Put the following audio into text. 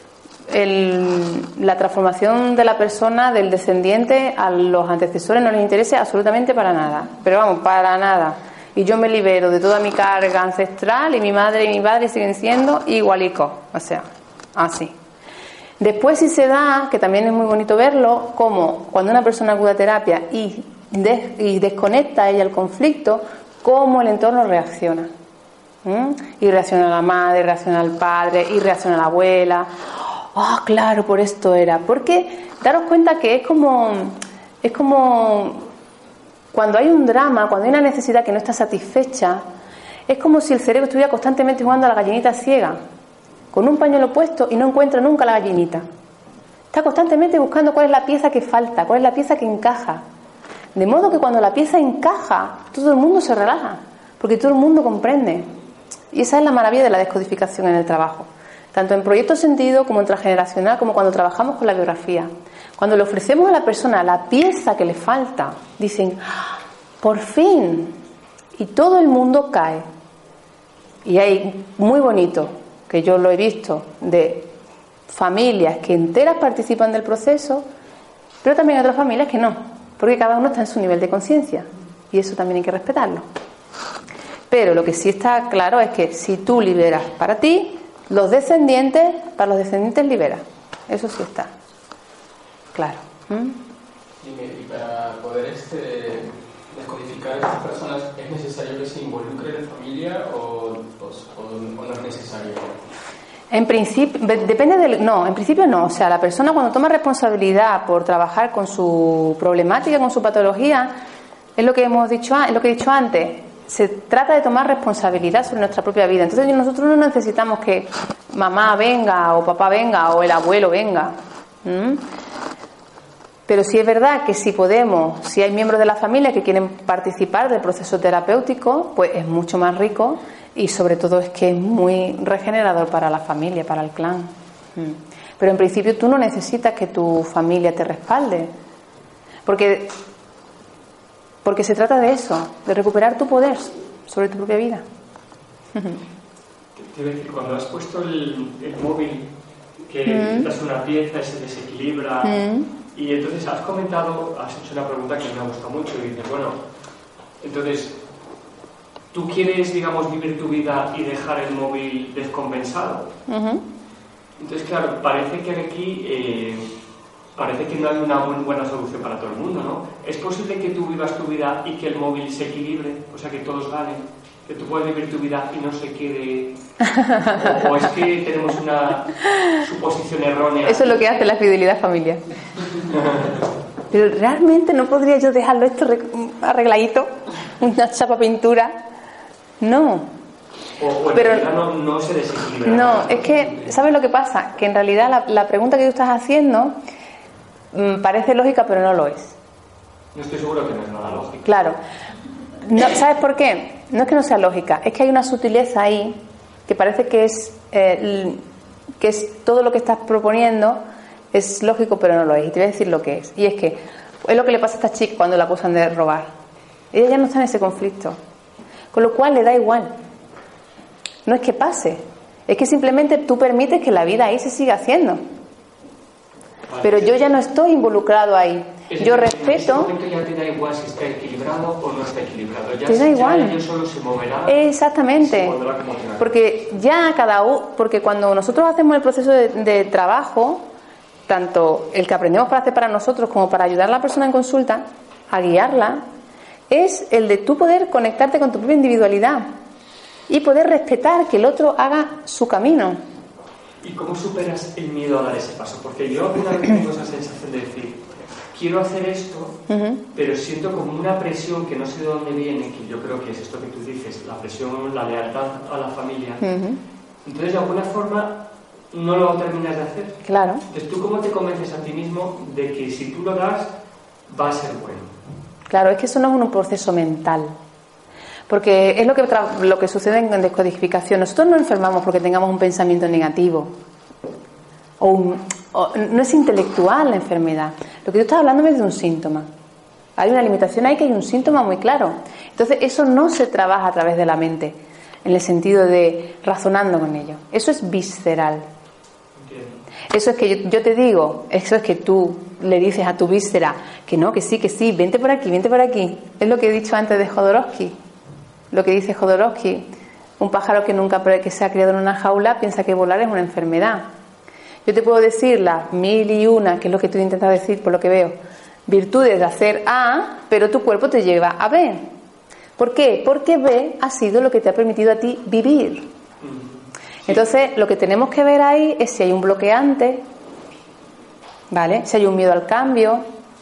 el- la transformación de la persona, del descendiente, a los antecesores no les interese absolutamente para nada. Pero vamos, para nada. Y yo me libero de toda mi carga ancestral y mi madre y mi padre siguen siendo igualicos. O sea, así. Después sí se da, que también es muy bonito verlo, como cuando una persona acude a terapia y, des- y desconecta ella el conflicto, cómo el entorno reacciona. Y reacciona la madre, reacciona el padre, y reacciona la abuela. Ah, claro, por esto era. Porque daros cuenta que es como, es como cuando hay un drama, cuando hay una necesidad que no está satisfecha, es como si el cerebro estuviera constantemente jugando a la gallinita ciega, con un pañuelo puesto y no encuentra nunca la gallinita. Está constantemente buscando cuál es la pieza que falta, cuál es la pieza que encaja. De modo que cuando la pieza encaja, todo el mundo se relaja, porque todo el mundo comprende. Y esa es la maravilla de la descodificación en el trabajo, tanto en proyecto sentido como en transgeneracional, como cuando trabajamos con la biografía. Cuando le ofrecemos a la persona la pieza que le falta, dicen, "Ah, por fin, y todo el mundo cae. Y hay muy bonito, que yo lo he visto, de familias que enteras participan del proceso, pero también hay otras familias que no, porque cada uno está en su nivel de conciencia y eso también hay que respetarlo. Pero lo que sí está claro es que si tú liberas para ti, los descendientes, para los descendientes liberas. Eso sí está. Claro. Y para poder este, descodificar a estas personas, ¿es necesario que se involucre la familia o- o no es necesario? En principio, de- depende del. No, en principio no. O sea, la persona cuando toma responsabilidad por trabajar con su problemática, con su patología, es lo que hemos dicho, es lo que he dicho antes. Se trata de tomar responsabilidad sobre nuestra propia vida. Entonces nosotros no necesitamos que mamá venga o papá venga o el abuelo venga. Pero sí es verdad que si podemos, si hay miembros de la familia que quieren participar del proceso terapéutico, pues es mucho más rico y sobre todo es que es muy regenerador para la familia, para el clan. Mm. Pero en principio tú no necesitas que tu familia te respalde, porque, porque se trata de eso, de recuperar tu poder sobre tu propia vida. Te decir, cuando has puesto el, el móvil, que Mm. quitas una pieza y se desequilibra, Mm. y entonces has comentado, has hecho una pregunta que me ha gustado mucho, y dices, bueno, entonces, ¿tú quieres, digamos, vivir tu vida y dejar el móvil descompensado? Ujú. Entonces, claro, parece que aquí eh, parece que no hay una buen- buena solución para todo el mundo, ¿no? ¿Es posible que tú vivas tu vida y que el móvil se equilibre? O sea, que todos ganen, que tú puedas vivir tu vida y no se quede... o, o es que tenemos una suposición errónea. Eso es lo que hace la fidelidad familiar. Pero realmente no podría yo dejarlo esto re- arregladito, una chapa pintura. No, O, Pero- no, no se desequilibra. no, es que, ¿sabes lo que pasa? Que en realidad la, la pregunta que tú estás haciendo mm, parece lógica, pero no lo es. No estoy seguro que no es nada lógico. Claro. No, ¿Sabes por qué? No es que no sea lógica, es que hay una sutileza ahí que parece que es, eh, que es todo lo que estás proponiendo es lógico, pero no lo es. Y te voy a decir lo que es. Y es que es lo que le pasa a esta chica cuando la acusan de robar. Ella ya no está en ese conflicto. Con lo cual le da igual. No es que pase, es que simplemente tú permites que la vida ahí se siga haciendo. Pero yo ya no estoy involucrado ahí. Es Yo En ese respeto. momento ya te da igual si está equilibrado o no está equilibrado. Ya, Te da ya igual. ello solo se moverá. Exactamente. se. Porque ya cada uno, porque cuando nosotros hacemos el proceso de, de trabajo, tanto el que aprendemos para hacer para nosotros como para ayudar a la persona en consulta a guiarla, es el de tú poder conectarte con tu propia individualidad y poder respetar que el otro haga su camino. ¿Y cómo superas el miedo a dar ese paso? Porque yo alguna vez tengo esa sensación de decir, quiero hacer esto, pero siento como una presión que no sé de dónde viene, que yo creo que es esto que tú dices, la presión, la lealtad a la familia. Ujú. Entonces, de alguna forma, no lo terminas de hacer. Claro. Entonces, ¿tú cómo te convences a ti mismo de que si tú lo das, va a ser bueno? Claro, es que eso no es un proceso mental. Porque es lo que, lo que sucede en descodificación. Nosotros no enfermamos porque tengamos un pensamiento negativo. O, un- no es intelectual la enfermedad. Lo que tú estás hablando es de un síntoma. Hay una limitación ahí que hay un síntoma muy claro. Entonces, eso no se trabaja a través de la mente, en el sentido de razonando con ello. Eso es visceral. Eso es que yo, te digo, eso es que tú le dices a tu víscera que no, que sí, que sí, vente por aquí, vente por aquí. Es lo que he dicho antes de Jodorowsky. Lo que dice Jodorowsky. Un pájaro que nunca que se ha criado en una jaula piensa que volar es una enfermedad. Yo te puedo decir las mil y una, que es lo que tú intentas decir por lo que veo, virtudes de hacer A, pero tu cuerpo te lleva a B. ¿Por qué? Porque B ha sido lo que te ha permitido a ti vivir. Entonces, lo que tenemos que ver ahí es si hay un bloqueante, ¿vale? Si hay un miedo al cambio,